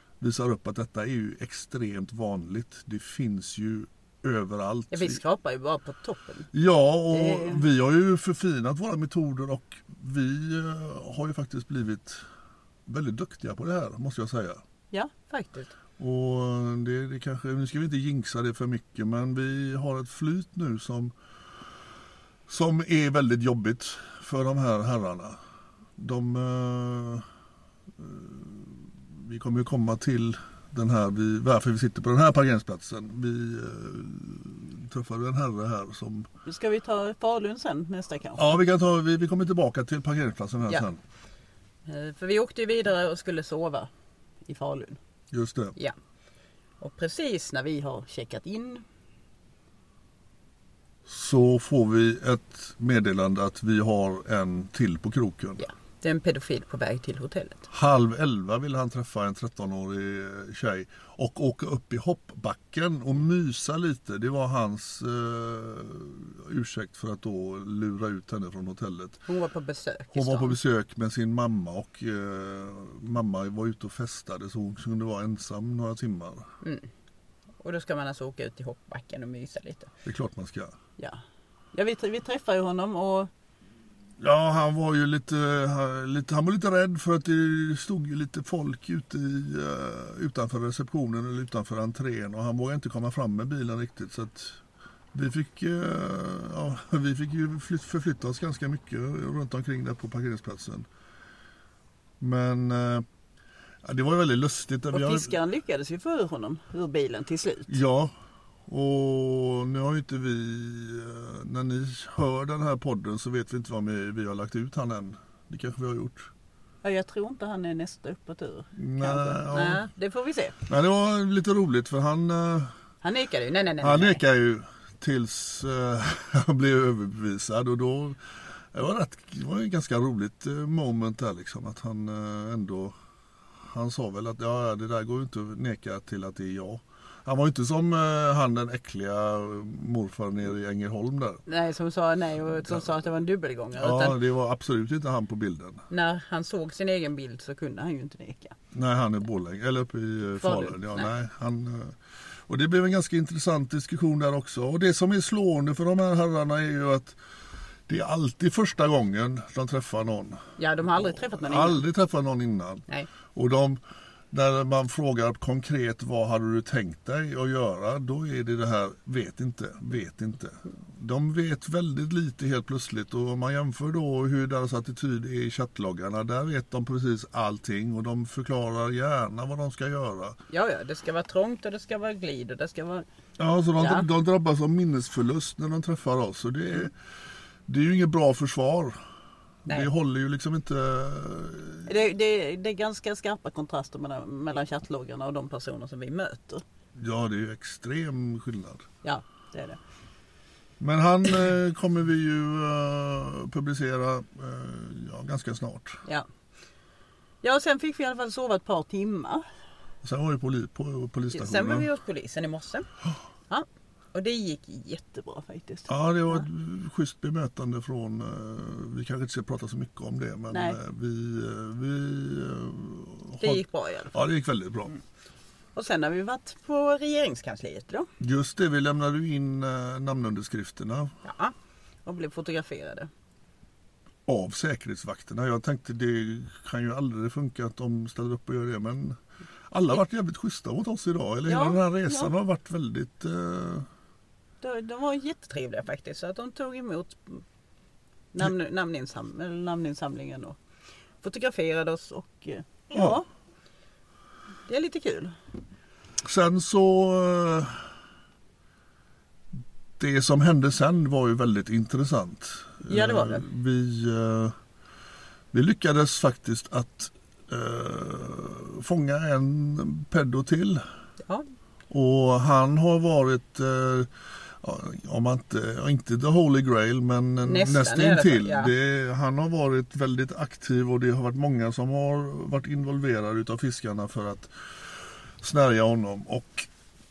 visar upp att detta är ju extremt vanligt. Det finns ju överallt. Ja, vi skrapar ju bara på toppen. Ja, och Det- vi har ju förfinat våra metoder och vi eh, har ju faktiskt blivit väldigt duktiga på det här, måste jag säga. Ja, faktiskt. Och det, det kanske, nu ska vi inte jinxa det för mycket, men vi har ett flyt nu som, som är väldigt jobbigt för de här herrarna. De, eh, eh, vi kommer ju komma till den här, vi, varför vi sitter på den här parkeringsplatsen. Vi eh, träffade en herre här som Nu ska vi ta Falun sen nästa kanske. Ja, vi, kan ta, vi, vi kommer tillbaka till parkeringsplatsen här Ja. sen. Eh, För vi åkte ju vidare och skulle sova i Falun. Just det. Ja. Och precis när vi har checkat in. Så får vi ett meddelande att vi har en till på kroken. Ja. Det är en pedofil på väg till hotellet. Halv elva vill han träffa en 13-årig tjej och åka upp i hoppbacken och mysa lite. Det var hans eh, ursäkt för att då lura ut henne från hotellet. Hon var på besök i Hon var på stan. besök med sin mamma och eh, mamma var ute och festade så hon kunde vara ensam några timmar. Och då ska man alltså åka ut till hoppbacken och mysa lite. Det är klart man ska. Ja, ja vi, vi träffar ju honom och Ja, han var ju lite, han- lite, han var lite rädd för att det stod ju lite folk ute i, eh, utanför receptionen eller utanför entrén och han vågade inte komma fram med bilen riktigt. Så att vi fick, eh, ja, vi fick ju flytt, förflytta oss ganska mycket runt omkring där på parkeringsplatsen. Men eh, ja, det var ju väldigt lustigt. Vi och har- fiskaren lyckades ju få ur honom ur bilen till slut. Ja, och nu har ju inte vi... eh, När ni hör den här podden så vet vi inte vad vi vi har lagt ut han än. Det kanske vi har gjort. Ja, jag tror inte han är nästa upp på tur. Nej, kanske. ja. nej, det får vi se. Men det var lite roligt för han, eh, Han nekade ju. Nej, nej, nej. han nej. nekar ju tills eh, han blev överbevisad och då... Det var, rätt, det var ju ett ganska roligt eh, moment där liksom att han eh, ändå... Han sa väl att ja, det där går ju inte att neka till att det är jag. Han var ju inte som eh, han den äckliga eh, morfar nere i Ängelholm där. Nej, som sa nej och som sa att det var en dubbelgångare. Ja, Utan det var absolut inte han på bilden. när han såg sin egen bild så kunde han ju inte neka. Nej, han är Borlänge, eller uppe i eh, Falun. Falun, Ja, nej. nej. han, eh, och det blev en ganska intressant diskussion där också. Och det som är slående för de här herrarna är ju att det är alltid första gången de träffar någon. Ja, de har aldrig träffat någon innan. Aldrig träffat någon innan. Nej. Och de, när man frågar konkret vad hade du tänkt dig att göra, då är det det här vet inte, vet inte. De vet väldigt lite helt plötsligt och om man jämför då hur deras attityd är i chattloggarna, där vet de precis allting och de förklarar gärna vad de ska göra. Ja, ja, det ska vara trångt och det ska vara glid och det ska vara... Ja, Mm. så de, Ja. de drabbas av minnesförlust när de träffar oss och det är, det är ju inget bra försvar. Nej. Det håller ju liksom inte... Det, det, det är ganska skarpa kontraster mellan, mellan chattloggarna och de personer som vi möter. Ja, det är ju extrem skillnad. Ja, det är det. Men han eh, kommer vi ju eh, publicera eh, ja, ganska snart. Ja. Ja, och sen fick vi i alla fall sova ett par timmar. Sen var vi på, li- på Sen var polisstationen. vi hos polisen i morse. Ja. Och det gick jättebra faktiskt. Ja, det var ett schysst bemötande från, eh, vi kanske inte ska prata så mycket om det, men Nej. eh, vi... eh, vi eh, Det har- gick Mm. bra i alla fall. Ja, det gick väldigt bra. Och sen har vi varit på regeringskansliet då. Just det, vi lämnade ju in eh, namnunderskrifterna Ja. Och blev fotograferade. av säkerhetsvakterna. Jag tänkte det kan ju aldrig funka att de ställer upp och gör det, men alla har varit jävligt schyssta mot oss idag. Eller Ja, hela den här resan ja. har varit väldigt... Eh, De, de var jättetrevliga faktiskt. Så att de tog emot namn, namninsam, eller namninsamlingen och fotograferade oss. Och eh, ja, Ja. det är lite kul. Sen så... eh, Det som hände sen var ju väldigt intressant. Ja, det var det. Eh, Vi, eh, vi lyckades faktiskt att eh, fånga en peddo till. Ja, Och han har varit, eh, ja, om man inte, ja, inte the holy grail men Nästan i alla fall, nästintill. ja. Det, han har varit väldigt aktiv och det har varit många som har varit involverade utav fiskarna för att snärja honom. Och